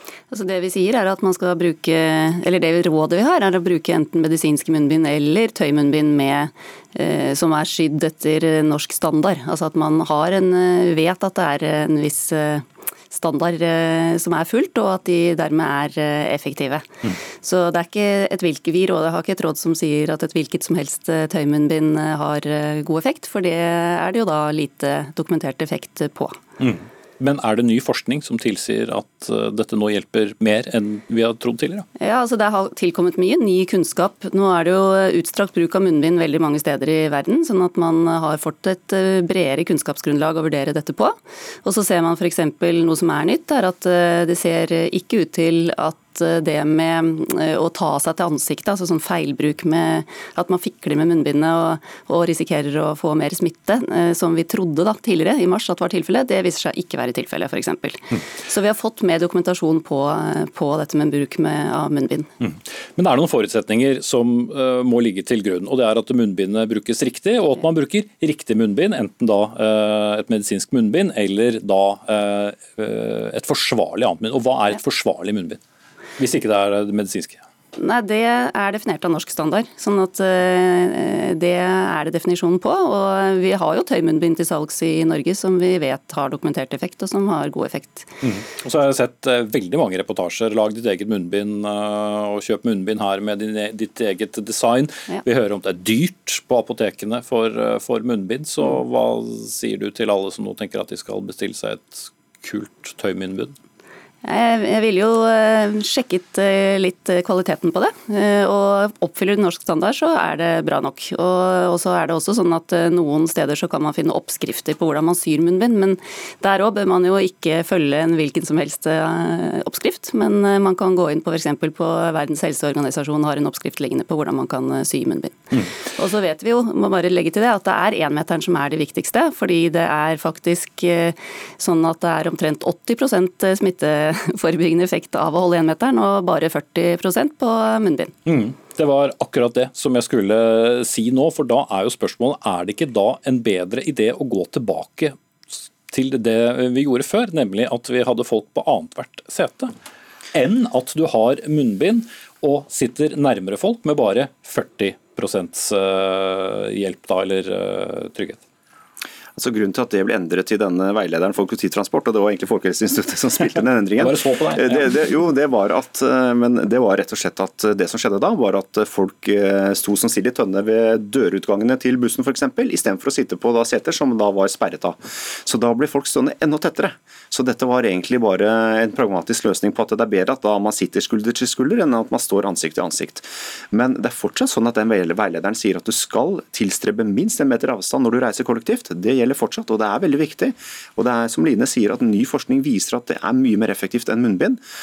Altså det vi sier er at man skal bruke, eller det rådet vi har, er å bruke enten medisinske munnbind eller tøymunnbind med, eh, som er skydd etter norsk standard. Altså at man har en, vet at det er en viss eh, standard eh, som er fulgt, og at de dermed er eh, effektive. Mm. Så det er ikke et hvilket vi jeg har ikke et råd som sier at et hvilket som helst eh, tøymunnbind har god effekt, for det er det jo da lite dokumentert effekt på. Mm. Men er det ny forskning som tilsier at uh, dette nå hjelper mer enn vi har trodd tidligere? Ja, altså Det har tilkommet mye ny kunnskap. Nå er det jo utstrakt bruk av munnbind veldig mange steder i verden, sånn at man har fått et uh, bredere kunnskapsgrunnlag å vurdere dette på. Og så ser man f.eks. noe som er nytt, er at uh, det ser ikke ut til at Eh, det med eh, å ta seg til ansiktet, altså sånn feilbruk med at man fikler med munnbindet og, og, risikerer å få mer smitte, eh, som vi trodde da tidligere i mars at var tilfellet, det viser seg ikke være tilfellet f.eks. Mm. Så vi har fått mer dokumentasjon på, på dette med bruk med, av munnbind. Mm. Men det er noen forutsetninger som uh, må ligge til grunn, og det er at munnbindet brukes riktig, og at man bruker riktig munnbind, enten da uh, et medisinsk munnbind eller da uh, et forsvarlig annet munnbind. Og hva er et forsvarlig munnbind? Hvis ikke det er det medisinske? Nei, Det er definert av norsk standard. sånn at uh, Det er det definisjonen på. og Vi har jo tøymunnbind til salgs i Norge som vi vet har dokumentert effekt, og som har god effekt. Mm. Og så har jeg sett uh, veldig mange reportasjer. Lag ditt eget munnbind og kjøp munnbind her med din, e, ditt eget design. Ja. Vi hører om det er dyrt på apotekene for, for munnbind. Så mm. hva sier du til alle som nå tenker at de skal bestille seg et kult tøymunnbind? Jeg ville jo eh, sjekket eh, litt kvaliteten på det. Eh, og oppfyller det norsk standard, så er det bra nok. Og så er det også sånn at noen steder så kan man finne oppskrifter på hvordan man syr munnbind, men der òg bør man jo ikke følge en hvilken som helst oppskrift. Men man kan gå inn på f.eks. på Verdens helseorganisasjon har en oppskrift liggende på hvordan man kan sy munnbind. Mm. Og så vet vi jo, må bare legge til det, at det er énmeteren som er det viktigste. Fordi det er faktisk sånn at det er omtrent 80% smitte forebyggende effekt av å holde énmeteren, og bare 40% på munnbind. Mm. Det var akkurat det som jeg skulle si nå, for da er jo spørsmålet er det ikke da en bedre idé å gå tilbake til det vi gjorde før, nemlig at vi hadde folk på annethvert sete, enn at du har munnbind og sitter nærmere folk med bare 40 eh, hjelp da, eller eh, trygghet. Altså Grunnen til at det ble endret i denne veilederen for kollektivtransport, og det var egentlig Folkehelseinstituttet som spilte den endringen, Bare så. Det, det, jo, det var at, eh, men det var rett og slett at det som skjedde da, var at folk eh, sto som sild i tønne ved dørutgangene til bussen f.eks., istedenfor å sitte på da seter som da var sperret av. Så da ble folk stående enda tettere. Så dette var egentlig bare en pragmatisk løsning på at det er bedre at da man sitter skulder til skulder, enn at man står ansikt til ansikt. Men det er fortsatt sånn at den veilederen sier at du skal tilstrebe minst en meter avstand når du reiser kollektivt. Det gjelder fortsatt, og det er veldig viktig. Og det er som Line sier, at ny forskning viser at det er mye mer effektivt enn munnbind.